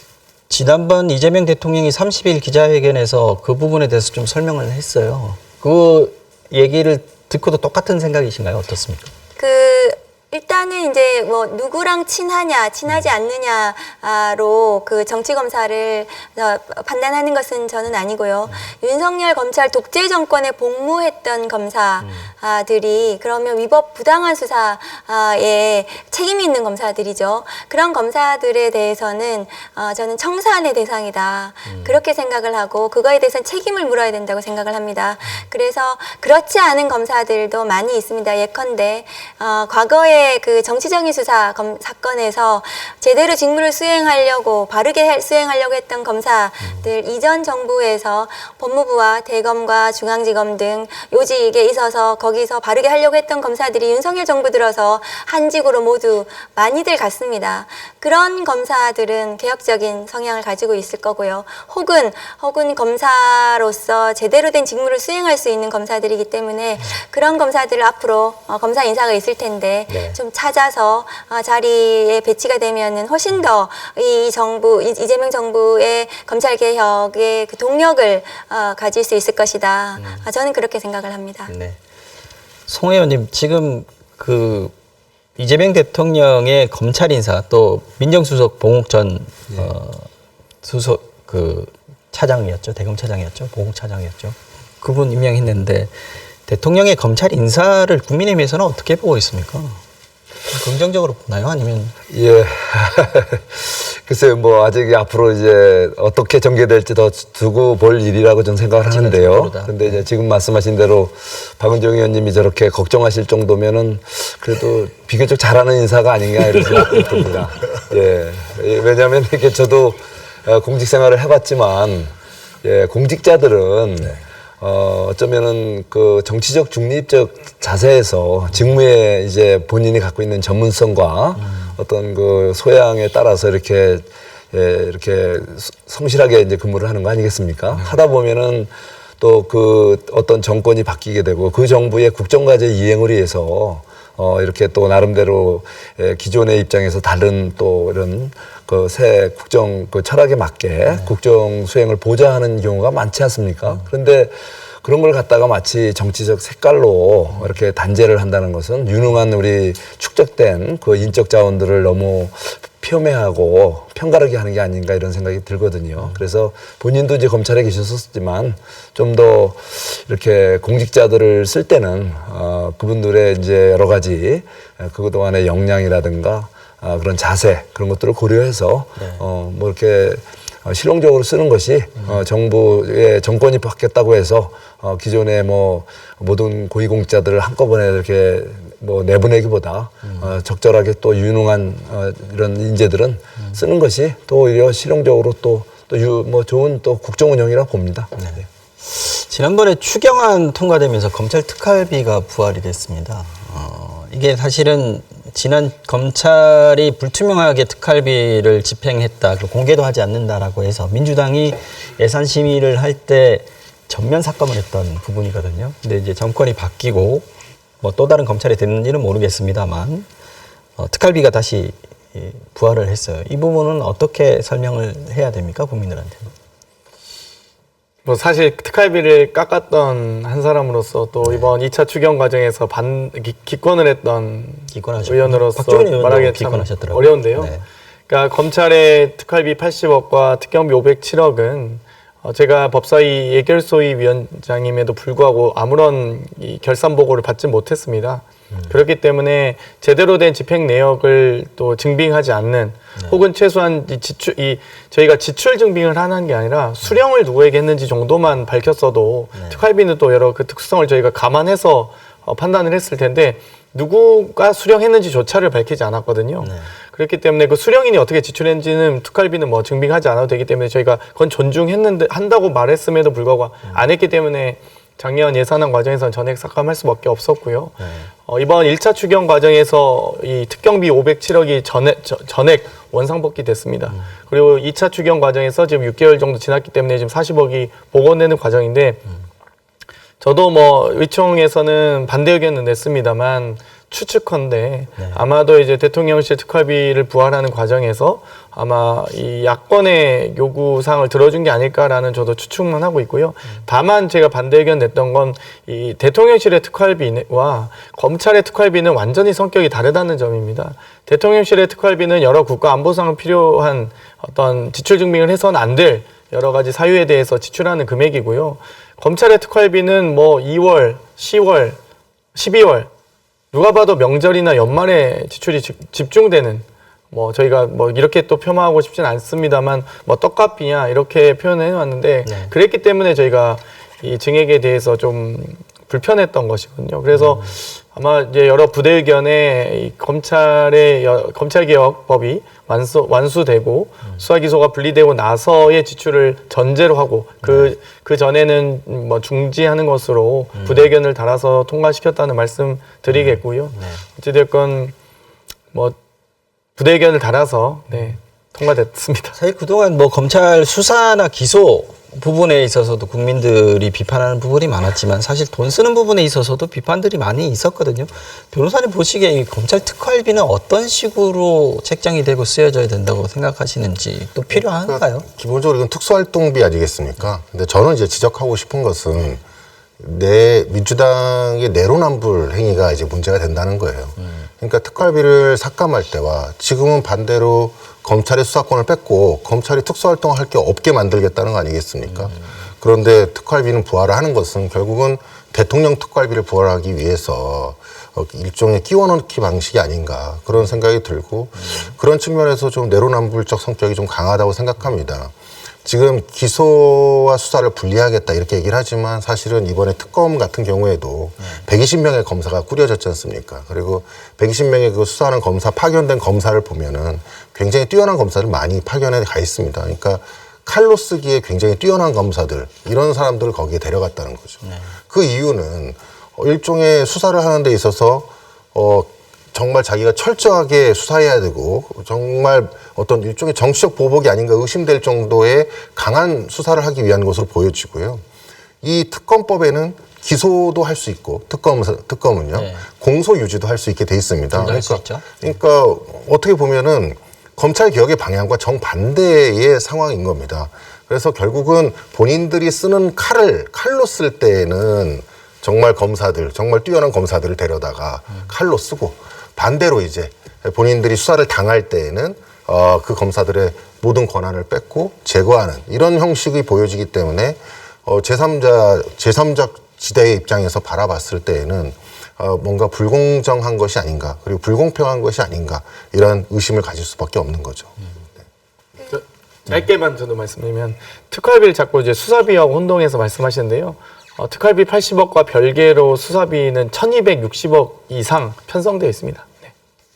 지난번 이재명 대통령이 30일 기자회견에서 그 부분에 대해서 좀 설명을 했어요. 그 얘기를 듣고도 똑같은 생각이신가요? 어떻습니까? 그 일단은 이제 뭐 누구랑 친하냐 친하지 않느냐로 그 정치 검사를 어, 판단하는 것은 저는 아니고요 윤석열 검찰 독재 정권에 복무했던 검사 들이 그러면 위법 부당한 수사에 책임이 있는 검사들이죠. 그런 검사들에 대해서는 어, 저는 청산의 대상이다. 그렇게 생각을 하고 그거에 대해서는 책임을 물어야 된다고 생각을 합니다. 그래서 그렇지 않은 검사들도 많이 있습니다. 예컨대 어, 과거에 그 정치적인 수사 검, 사건에서 제대로 직무를 수행하려고 바르게 할- 수행하려고 했던 검사들 이전 정부에서 법무부와 대검과 중앙지검 등 요직에 있어서 거기 서 바르게 하려고 했던 검사들이 윤석열 정부 들어서 한직으로 모두 많이들 갔습니다. 그런 검사들은 개혁적인 성향을 가지고 있을 거고요. 혹은 혹은 검사로서 제대로 된 직무를 수행할 수 있는 검사들이기 때문에 그런 검사들을 앞으로 어, 검사 인사가 있을 텐데 네. 좀 찾아서 어, 자리에 배치가 되면은 훨씬 더 이 정부 이- 이재명 정부의 검찰 개혁의 그 동력을 어, 가질 수 있을 것이다. 아, 저는 그렇게 생각을 합니다. 네. 송 의원님 지금 그 이재명 대통령의 검찰 인사 또 민정수석 봉욱 전 어, 수석 그 차장이었죠 대검 차장이었죠 봉욱 차장이었죠 그분 임명했는데 대통령의 검찰 인사를 국민의힘에서는 어떻게 보고 있습니까? 긍정적으로 보나요? 아니면 예. 글쎄요, 뭐, 아직 앞으로 이제 어떻게 전개될지 더 두고 볼 일이라고 저는 생각을 하는데요. 근데 이제 지금 말씀하신 대로 박은정 의원님이 저렇게 걱정하실 정도면은 그래도 비교적 잘하는 인사가 아닌가 이런 생각이 듭니다. 예. 예, 왜냐하면 이렇게 저도 어, 공직 생활을 해봤지만, 예, 공직자들은 어, 어쩌면은 그 정치적 중립적 자세에서 직무에 이제 본인이 갖고 있는 전문성과 어떤 그 소양에 따라서 이렇게 예, 이렇게 수- 성실하게 이제 근무를 하는 거 아니겠습니까? 하다 보면은 또 그 어떤 정권이 바뀌게 되고 그 정부의 국정과제 이행을 위해서 어, 이렇게 또 나름대로 예, 기존의 입장에서 다른 또 이런 그 새 국정 그 철학에 맞게 국정 수행을 보좌하는 경우가 많지 않습니까? 그런데 그런 걸 갖다가 마치 정치적 색깔로 이렇게 단죄를 한다는 것은 유능한 우리 축적된 그 인적 자원들을 너무 폄훼하고 편가르게 하는 게 아닌가 이런 생각이 들거든요. 그래서 본인도 이제 검찰에 계셨었지만 좀 더 이렇게 공직자들을 쓸 때는 어, 그분들의 이제 여러 가지 그동안의 역량이라든가 아, 그런 자세 그런 것들을 고려해서 어, 뭐 이렇게 어, 실용적으로 쓰는 것이 어, 정부의 정권이 바뀌었다고 해서 어, 기존의 뭐 모든 고위공직자들을 한꺼번에 이렇게 뭐 내보내기보다 어, 적절하게 또 유능한 어, 이런 인재들은 쓰는 것이 또 오히려 실용적으로 또또뭐 좋은 또 국정 운영이라 봅니다. 네. 지난번에 추경안 통과되면서 검찰 특활비가 부활이 됐습니다. 어, 이게 사실은 지난 검찰이 불투명하게 특활비를 집행했다, 공개도 하지 않는다라고 해서 민주당이 예산 심의를 할 때 전면 삭감을 했던 부분이거든요. 근데 이제 정권이 바뀌고 뭐 또 다른 검찰이 됐는지는 모르겠습니다만 어, 특활비가 다시 이, 부활을 했어요. 이 부분은 어떻게 설명을 해야 됩니까, 국민들한테는? 뭐 사실 특활비를 깎았던 한 사람으로서 또 이번 2차 추경 과정에서 반 기, 기권을 했던 기권하셨군요. 의원으로서 말하기 참 기권하셨더라고요. 어려운데요. 네. 그러니까 검찰의 특활비 80억과 특경비 507억은 어, 제가 법사위 예결소위 위원장임에도 불구하고 아무런 이 결산 보고를 받지 못했습니다. 음. 그렇기 때문에 제대로 된 집행 내역을 또 증빙하지 않는 네. 혹은 최소한 이 지출 이 저희가 지출 증빙을 하는 게 아니라 수령을 누구에게 했는지 정도만 밝혔어도 네. 특활비는 또 여러 그 특성을 저희가 감안해서 어, 판단을 했을 텐데 누구가 수령했는지조차를 밝히지 않았거든요. 네. 그렇기 때문에 그 수령인이 어떻게 지출했는지는 특활비는 뭐 증빙하지 않아도 되기 때문에 저희가 그건 존중했는데 한다고 말했음에도 불구하고 안 했기 때문에 작년 예산안 과정에서는 전액 삭감할 수밖에 없었고요. 어, 이번 1차 추경 과정에서 이 특경비 507억이 전액, 저- 전액 원상복귀 됐습니다. 그리고 2차 추경 과정에서 지금 6개월 정도 지났기 때문에 지금 40억이 복원되는 과정인데 저도 뭐 의총에서는 반대 의견은 냈습니다만 추측컨대 아마도 이제 대통령실 특활비를 부활하는 과정에서 아마 이 야권의 요구 사항을 들어준 게 아닐까라는 저도 추측만 하고 있고요. 다만 제가 반대 의견 냈던 건 이 대통령실의 특활비와 검찰의 특활비는 완전히 성격이 다르다는 점입니다. 대통령실의 특활비는 여러 국가 안보상 필요한 어떤 지출 증빙을 해서는 안 될 여러 가지 사유에 대해서 지출하는 금액이고요. 검찰의 특활비는 뭐 2월, 10월, 12월 누가 봐도 명절이나 연말에 지출이 집- 집중되는 뭐 저희가 뭐 이렇게 또 폄하하고 싶진 않습니다만 뭐 떡값이냐 이렇게 표현해 왔는데 네. 그랬기 때문에 저희가 이 증액에 대해서 좀 불편했던 것이거든요. 그래서 아마 이제 여러 부대 의견에 이 검찰의 여- 검찰개혁법이 완수, 완수되고 수사 기소가 분리되고 나서의 지출을 전제로 하고 그, 그 전에는 뭐 중지하는 것으로 부대 의견을 달아서 통과시켰다는 말씀 드리겠고요. 어찌됐건 뭐 부대 의견을 달아서 네, 통과됐습니다. 사실 그동안 뭐 검찰 수사나 기소 부분에 있어서도 국민들이 비판하는 부분이 많았지만 사실 돈 쓰는 부분에 있어서도 비판들이 많이 있었거든요. 변호사님 보시기에 이 검찰 특활비는 어떤 식으로 책정이 되고 쓰여져야 된다고 생각하시는지 또 필요한가요? 그러니까 기본적으로 이건 특수활동비 아니겠습니까? 근데 저는 이제 지적하고 싶은 것은 내 민주당의 내로남불 행위가 이제 문제가 된다는 거예요. 그러니까 특활비를 삭감할 때와 지금은 반대로 검찰의 수사권을 뺏고 검찰이 특수활동을 할 게 없게 만들겠다는 거 아니겠습니까? 그런데 특활비는 부활을 하는 것은 결국은 대통령 특활비를 부활하기 위해서 어, 일종의 끼워넣기 방식이 아닌가 그런 생각이 들고 그런 측면에서 좀 내로남불적 성격이 좀 강하다고 생각합니다. 지금 기소와 수사를 분리하겠다 이렇게 얘기를 하지만 사실은 이번에 특검 같은 경우에도 120명의 검사가 꾸려졌지 않습니까? 그리고 120명의 그 수사하는 검사 파견된 검사를 보면은 굉장히 뛰어난 검사들 많이 파견해 가 있습니다. 그러니까 칼로 쓰기에 굉장히 뛰어난 검사들 이런 사람들을 거기에 데려갔다는 거죠. 그 이유는 어, 일종의 수사를 하는 데 있어서 어 정말 자기가 철저하게 수사해야 되고 정말 어떤 일종의 정치적 보복이 아닌가 의심될 정도의 강한 수사를 하기 위한 것으로 보여지고요. 이 특검법에는 기소도 할 수 있고 특검 특검은요 네. 공소 유지도 할 수 있게 돼 있습니다. 있죠. 그러니까 어떻게 보면은 검찰 개혁의 방향과 정반대의 상황인 겁니다. 그래서 결국은 본인들이 쓰는 칼을 칼로 쓸 때에는 정말 검사들, 정말 뛰어난 검사들을 데려다가 칼로 쓰고 반대로 이제 본인들이 수사를 당할 때에는 어, 그 검사들의 모든 권한을 뺏고 제거하는 이런 형식이 보여지기 때문에 어, 제3자, 제3자 지대의 입장에서 바라봤을 때에는 어, 뭔가 불공정한 것이 아닌가 그리고 불공평한 것이 아닌가 이런 의심을 가질 수밖에 없는 거죠. 저, 짧게만 저도 말씀드리면 특활비를 자꾸 이제 수사비하고 혼동해서 말씀하시는데요. 어, 특활비 80억과 별개로 수사비는 1,260억 이상 편성되어 있습니다. 네.